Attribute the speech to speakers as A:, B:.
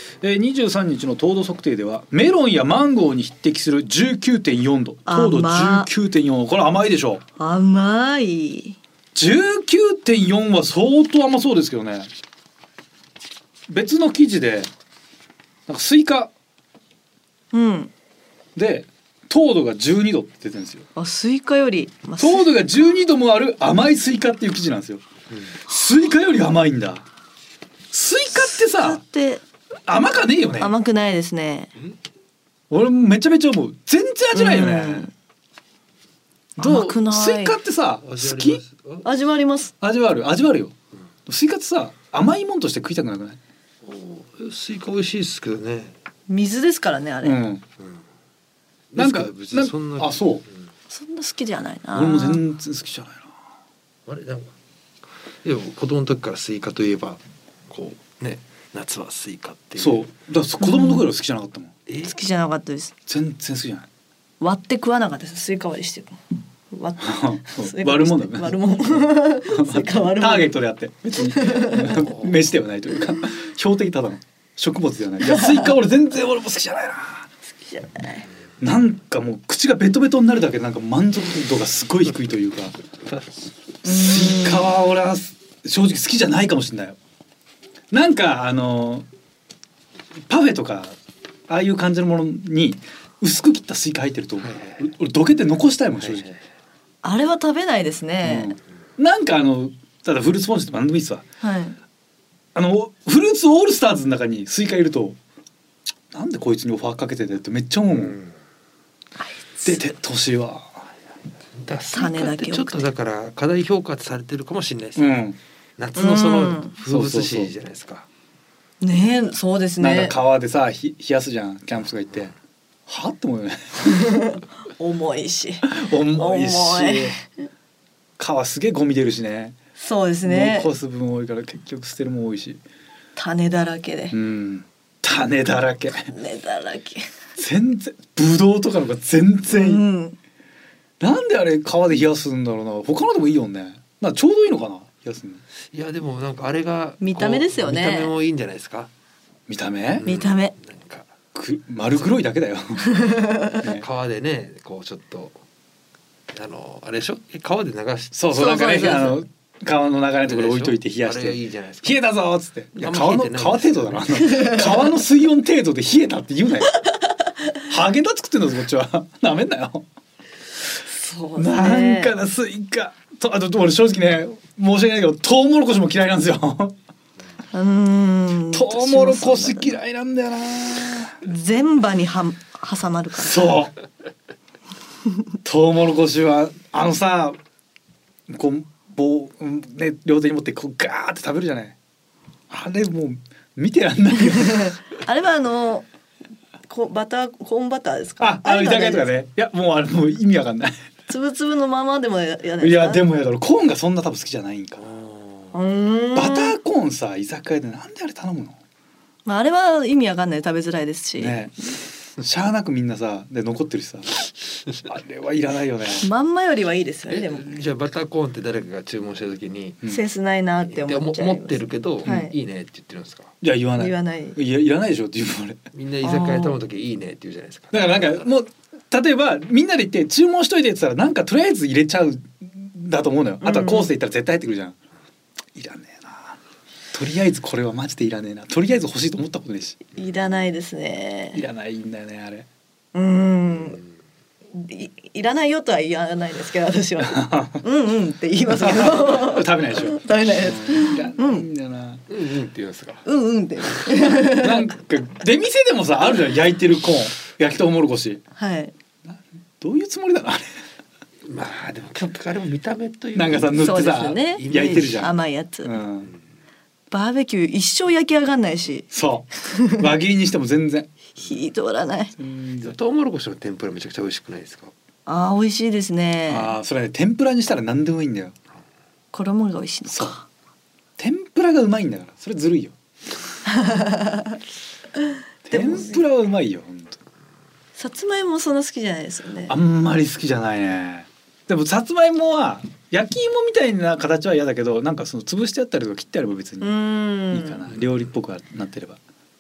A: えー、23日の糖度測定ではメロンやマンゴーに匹敵する19.4度糖度
B: 甘っ
A: 19.4これ甘いでしょ
B: 甘い
A: 19.4は相当甘そうですけどね別の記事でなんかスイカ
B: うん
A: で糖度が12度って出てるんですよ
B: あスイカより、まあ、す
A: 糖度が12度もある甘いスイカっていう記事なんですよスイカより甘いんだスイカって
B: だ
A: さ
B: って
A: 甘かねえよね
B: 甘くないですね。
A: 俺もめちゃめちゃ思う全然味ないよね
B: うん
A: どう
B: 甘くない
A: スイカってさ好き
B: うん味はあります。
A: 味わる味わるよスイカってさ甘いもんとして食いたくなくない
C: おスイカ美味しいですけどね。
B: 水ですからねあれ、
A: うんなんか
C: ですら別にそんな
A: なんあそう
B: そんな好きじゃないな。
A: 俺も全然好きじゃない
C: あれでもいや子供の時からスイカといえばこうね夏はスイカって
A: な
C: いう
A: そうだから子供の頃好きじゃなかったもん
C: え
B: 好きじゃなかったです。
A: 全然好きじゃない
B: 割って食わなかったです。スイカ割りしてる。割って
A: そう
B: スイカ割りして
A: 割
B: る割るもん。 スイカ割る
A: タ
B: も
A: ーゲッ
B: ん。
A: トであって別に 飯ではないというか標的ただの食物ではないいやスイカ俺全然俺も好きじゃないな
B: 好きじゃない。
A: なんかもう口がベトベトになるだけでなんか満足度がすごい低いというかスイカは俺は正直好きじゃないかもしれないよなんかあのパフェとかああいう感じのものに薄く切ったスイカ入ってると俺どけて残したいもん正直、
B: あれは食べないですね。
A: うん、なんかあのただフルーツポンチって番組ですわ
B: はい。
A: あのフルーツオールスターズの中にスイカいるとなんでこいつにオファーかけてんだよってめっちゃ思うもん、出てってほしいわ
C: だから
B: 種だけ
C: ちょっとだから過大評価されてるかもしれないです
A: う
C: ね、
A: ん
C: 夏のそうの
B: ん
C: 風物詩じゃないですか、
B: ねえそうです
A: なんか
B: ね。
A: 川でさひ冷やすじゃんキャンプとか行ってはって思うよね
B: 重いし。
A: 重いし
B: 重い
A: 川すげえゴミ出るしね
B: そうですね。
A: 残す分多いから結局捨てるも多いし
B: 種だらけで
A: う。ん種だらけ
B: 種だらけ。
A: 全然ブドウとかの方が全然いい、
B: うん。
A: なんであれ川で冷やすんだろうな他のでもいいよねなんかちょうどいいのかな冷やすの
C: いやでもなんかあれがこう
B: 見た目ですよね
C: 見た目もいいんじゃないですか
A: 見た目、
B: 見た目
C: なんか
A: く丸黒いだけ だよ、ね
C: 川でねこうちょっとあのあれでしょ川で流し
A: そうそうなんかね
B: そうそうそうそう
A: あの川の流れのところ置いといて冷
C: あ
A: やし
C: れ
A: て
C: がい
A: 冷
C: いじゃないですか
A: えたぞっつっていや
C: あんま
A: 川の
C: 冷えてない
A: 川程度だなあの川の水温程度で冷えたって言うなよハーゲンダッツ食ってんだぞこっちは なめんなよ
B: そうです
A: な
B: ね。
A: んかなスイカとあと俺正直ね申し訳ないけどトウモロコシも嫌いなんですよ
B: うーん。
A: トウモロコシ
B: 私もそうなんだ
A: 嫌いなんだよな
B: 全場には挟まるから。
A: そう。トウモロコシはあのさ、こう棒うんね両手に持ってこうガーって食べるじゃない。あれもう見てらん ないよ。
B: あれはあのこバターコーンバターです
A: あ、
B: か
A: あの居
B: れは
A: 酒屋とか
B: 大丈夫
A: ね。いやもうあれもう意味わかんない。
B: つぶつぶのままでもややない
A: い
B: ですか
A: やでもやだろコーンがそんな多分好きじゃないんかな。
B: うーん
A: バターコーンさ居酒屋でなんであれ頼むの？
B: まあ、あれは意味わかんない食べづらいですし、
A: ね。しゃあなくみんなさで残ってるしさ。あれはいらないよ ね。
B: まんまよりはいいですよねでも、
C: えじゃあバターコーンって誰かが注文した時に
A: うん
B: センスないなって思っちゃいます
C: 思ってるけど、
B: はい
C: いいねって言ってるんですか
A: いや言わない。
B: 言わない
A: いやいらないでしょっていうあれ。
C: みんな居酒屋頼む時いいねって言うじゃないですか
A: だからなんかもう例えばみんなで行って注文しといてって言ったらなんかとりあえず入れちゃうんだと思うのよあとはコースで行ったら絶対入ってくるじゃん、いらねえなとりあえずこれはマジでいらねえなとりあえず欲しいと思ったことねえし
B: いらないです
A: い
B: ね
A: らないんだよねあれ
B: うーんいいらないよとは言わないですけど 私はうんうんって言いますけど
A: 食べないでしょ
B: 食べないです
A: いらないんだよな、
C: うんうんって言うんですか
B: うんうんって
A: なんか出店でもさあるじゃん焼いてるコーン焼きとうもろこし
B: はい
A: どういうつもりだなあれ
C: まあでも結局あれも見た目という
A: なんかさ塗って
B: そうです
A: さ、
B: よね
A: 焼いてるじゃん、
B: 甘いやつ、
A: うん、
B: バーベキュー一生焼き上がんないし
A: そう輪切りにしても全然
B: 火通らない
A: 全然
C: トウモロコシの天ぷらめちゃくちゃ美味しくないですか
B: あー美味しいですね
A: ああそれね天ぷらにしたら何でもいいんだよ
B: 衣が美味しいの
A: そう
B: か
A: 天ぷらがうまいんだからそれず るいよ天ぷらはうまいよ本
B: さつまいもそんな好きじゃないですよね
A: 当あんまり好きじゃないねでもさつまいもは焼き芋みたいな形は嫌だけどなんかその潰してあったりとか切ってあれば別
B: う
A: に
B: ーん
A: いいかな、料理っぽくはなってれば